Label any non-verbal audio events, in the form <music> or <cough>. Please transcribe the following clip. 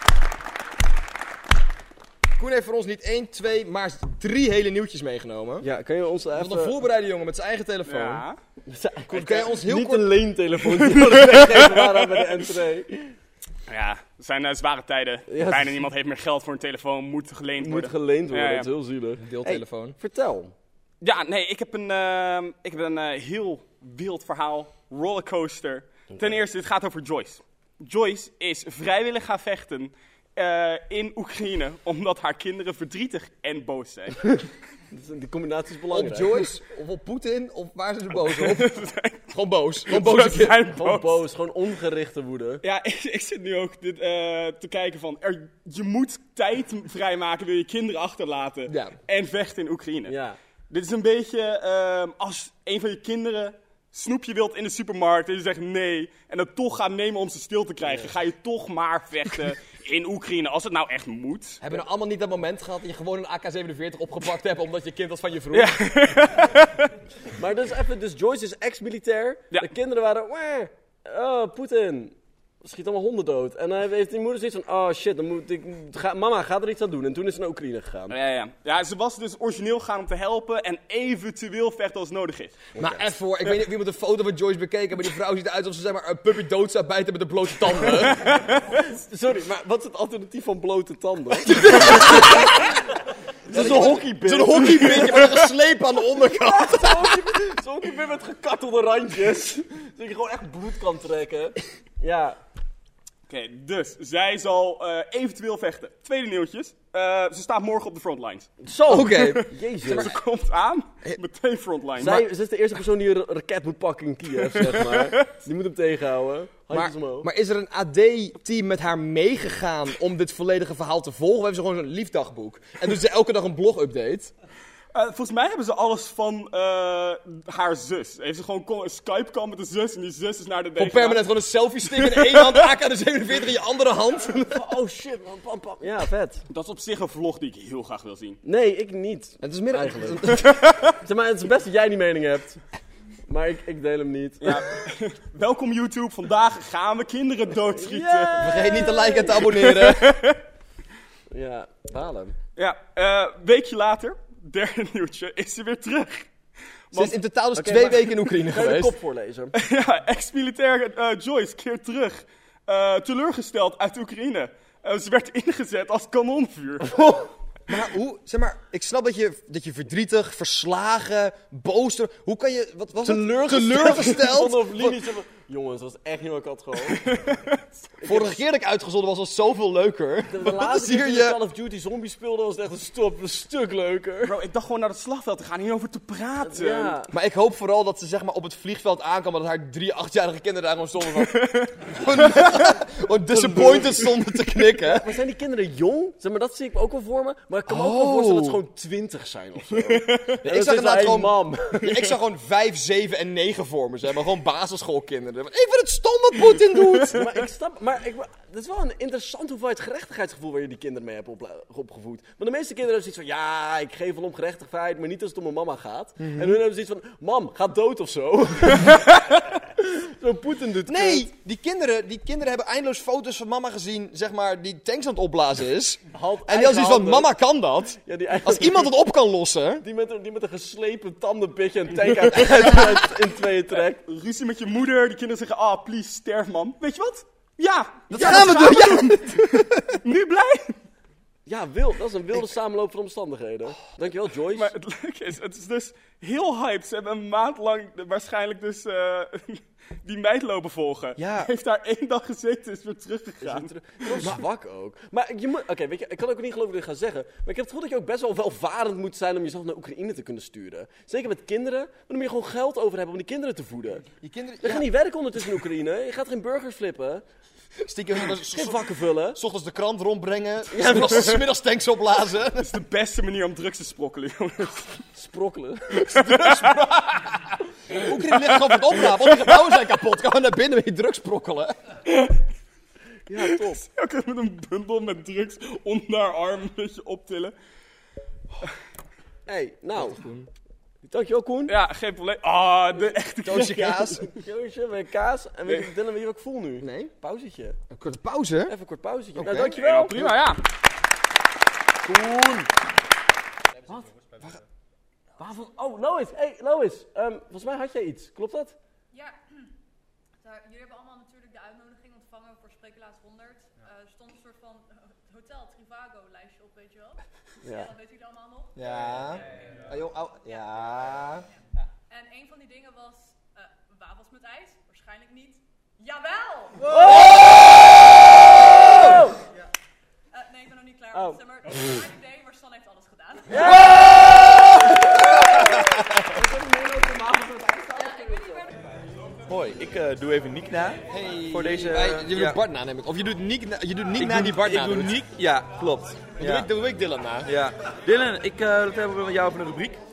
Koen heeft voor ons niet één, twee, maar drie hele nieuwtjes meegenomen. Ja, kan je ons even... Wat een voorbereide jongen met zijn eigen telefoon. Koen, kan je ons heel Niet kort... een <laughs> leentelefoon die we weggeven waren bij de entree. Ja, het zijn eh, zware tijden. Ja, Bijna niemand heeft meer geld voor een telefoon, moet geleend Moet worden. geleend worden, Ja, ja. dat is heel zielig. Deeltelefoon. Vertel. ja, nee, ik heb een, ehm, ik heb een eh, heel wild verhaal. Rollercoaster. Ten eerste, het gaat over Joyce. Joyce is vrijwillig gaan vechten eh, in Oekraïne, omdat haar kinderen verdrietig en boos zijn. De combinatie is Op belangrijk. Joyce, of op Poetin, of waar zijn ze boos <laughs> op? gewoon boos. Gewoon Ze boos. zijn boos. Gewoon boos, gewoon ongerichte woede. Ja, ik, ik zit nu ook dit, eh, te kijken van, er, je moet tijd vrijmaken, wil je kinderen achterlaten Ja. en vechten in Oekraïne. Ja. Dit is een beetje ehm, als een van je kinderen snoepje wilt in de supermarkt en je zegt nee en dat toch gaat nemen om ze stil te krijgen, ga je toch maar vechten in Oekraïne als het nou echt moet. <laughs> Hebben we nou allemaal niet dat moment gehad dat je gewoon een AK-47 opgepakt hebt omdat je kind was van je vroeg? Maar dus even, dus Joyce is ex-militair. Ja. De kinderen waren, "Wah, oh, Poetin. Schiet allemaal honden dood. En dan heeft die moeder zoiets van, oh shit, dan moet ik, ga, mama, ga er iets aan doen. En toen is ze naar Oekraïne gegaan. Ja, ja. ja, ze was dus origineel gaan om te helpen en eventueel vechten als nodig is. Maar Nou, even hoor, ik weet niet of iemand een foto van Joyce bekeken, maar die vrouw ziet eruit alsof ze zeg maar een puppy dood zou bijten met een blote <laughs> tanden. Sorry, maar wat is het alternatief van blote tanden? <laughs> Het is een hockeybit. Zo'n hockeybeertje met een gesleep aan de onderkant. <laughs> Zo'n hockeybit met gekattelde randjes. <laughs> Zodat je gewoon echt bloed kan trekken. Ja. Oké, dus zij zal eh, eventueel vechten. Tweede nieuwtjes. Eh, eh, ze staat morgen op de frontlines. Zo! Oké. <laughs> Jezus. Ze komt aan, meteen frontlines. Zij ze is de eerste persoon die een ra- raket moet pakken in Kiev, zeg maar. <laughs> Die moet hem tegenhouden. Handjes Maar, omhoog. maar is er een AD-team met haar meegegaan om dit volledige verhaal te volgen? Of hebben ze gewoon zo'n liefdagboek? En doen ze elke dag een blog-update? Eh, volgens mij hebben ze alles van eh, haar zus. Heeft ze gewoon kon- een Skype-call met de zus en die zus is naar de Gewoon degen- permanent gewoon een selfie-stick in de ene hand, AK-47 in je andere hand? Oh shit, man. Pam, pam. Ja, vet. Dat is op zich een vlog die ik heel graag wil zien. Nee, ik niet. <laughs> Het is meer Eigenlijk. Zeg maar, het is best dat jij die mening hebt. Maar ik, ik deel hem niet. Welkom YouTube, vandaag gaan we kinderen doodschieten. Vergeet niet te liken en te abonneren. <laughs> Ja, balen. Ja, eh, weekje later, derde nieuwtje, is ze weer terug. Ze is in totaal dus twee weken in <laughs> Oekraïne Kan je de geweest. kop voorlezen? Ja, <laughs> ex-militair eh, Joyce keert terug. Eh, teleurgesteld uit Oekraïne. Eh, ze werd ingezet als kanonvuur. Maar hoe, zeg maar, ik snap dat je, dat je verdrietig, verslagen, boos... Hoe kan je, wat was het? <laughs> Teleurgesteld. Zonder op linie, zeg maar, Jongens, dat was echt niet wat ik had gehoopt. Vorige keer dat ik uitgezonden was, was zoveel leuker. De Wat is <laughs> laatste keer hier toen ik je... Call of Duty zombie speelde was het echt een, stop, een stuk leuker. Bro, ik dacht gewoon naar het slagveld te gaan, hierover te praten. Ja. Maar ik hoop vooral dat ze zeg maar, op het vliegveld aankwam en dat haar drie achtjarige kinderen daar gewoon stonden van... Gewoon- gewoon disappointed stonden te knikken. Maar zijn die kinderen jong? Zeg maar, dat zie ik ook wel voor me. Maar ik kan me ook Oh. wel voorstellen dat ze gewoon twintig zijn of zo. Ja, ik, zag dat is inderdaad hij, gewoon, mam. Ja, ik zag gewoon vijf, zeven en negen voor me, zeg maar. Gewoon basisschoolkinderen. Ik vind het stom wat Poetin doet! Ja, maar ik snap, maar ik, dat is wel een interessant hoeveelheid gerechtigheidsgevoel waar je die kinderen mee hebt opla- opgevoed. Want de meeste kinderen hebben zoiets van, ja, ik geef wel om gerechtigheid, maar niet als het om mijn mama gaat. En hun hebben zoiets van, mam, ga dood of zo. zo Poetin doet kut. Nee, die kinderen, die kinderen hebben eindeloos foto's van mama gezien, zeg maar, die tanks aan het opblazen is. Halt En die als iets van, eigenhandig. mama kan dat. Ja, die eigen- Als iemand het op kan lossen. Die met, een- die met een geslepen tandenpitje en tank uit, uit- uit- in tweeën trekt. Ruzie met je moeder, die kinderen zeggen, ah, please, sterf man. Weet je wat? Ja, dat Ja, gaan we doen! Ja. nu blij. Ja, wild. Dat is een wilde samenloop van omstandigheden. Dankjewel, Joyce. Maar het leuke is, het is dus heel hyped. Ze hebben een maand lang de- waarschijnlijk dus eh, <laughs> die meid lopen volgen. Ja. Heeft daar één dag gezeten, is weer teruggegaan. Heel zwak ook. Maar je moet... Oké, weet je, ik kan ook niet geloven dat ik ga zeggen. Maar ik heb het gevoel dat je ook best wel welvarend moet zijn om jezelf naar Oekraïne te kunnen sturen. Zeker met kinderen. Maar dan moet je gewoon geld over hebben om die kinderen te voeden. Die kinderen, Je gaat niet werken ondertussen in Oekraïne. Je gaat geen burgers flippen. stiekem Geen vakken vullen. S ochtends de krant rondbrengen, smiddags tanks opblazen. Dat Dus is de beste manier om drugs te sprokkelen, jongens. Sprokkelen. Oekraïne ligt gewoon van de opname, want die gebouwen zijn kapot. Gaan we naar binnen met je drugs prokkelen. Ja, top. <laughs> Ook met een bundel met drugs onder haar arm een beetje optillen. hey, nou. Dankjewel, Koen. Ja, geen probleem. Ah, de echte Toosje <laughs> kaas. Joosje, weer kaas. En weet je, Dylan, weet je wat ik voel nu? Nee. Pauzetje. Een korte pauze. Even een kort pauzetje. Nou, dankjewel. Prima, ja. Waarvan? Oh, Lois. hey, Lois. Ehm, volgens mij had jij iets. Klopt dat? Ja, <clears throat> daar- jullie hebben allemaal natuurlijk de uitnodiging ontvangen voor Sprekelaars 100. Eh, er stond een soort van eh, hotel Trivago lijstje op, weet je wel. <laughs> Ja. dat weten jullie allemaal nog. Ja. Ah, joh, au- ja. En een van die dingen was eh, wafels met ijs. Waarschijnlijk niet. Jawel! Eh, nee, ik ben nog niet klaar. Oh. Zeg maar, mijn idee, maar Stan heeft alles gedaan. Ja, ik weet niet meer Hoi, ik eh, doe even Nick na. Voor deze... Wij- je doet ja. Bart na, neem ik. Of je doet Nick na, je doet Nick Ik na doe- die Bart Ik na doe doet. Nick, ja, klopt. Dan Ja. doe, ik, dan doe ik Dylan na. Ja. Dylan, ik eh dat hebben we met jou over een rubriek.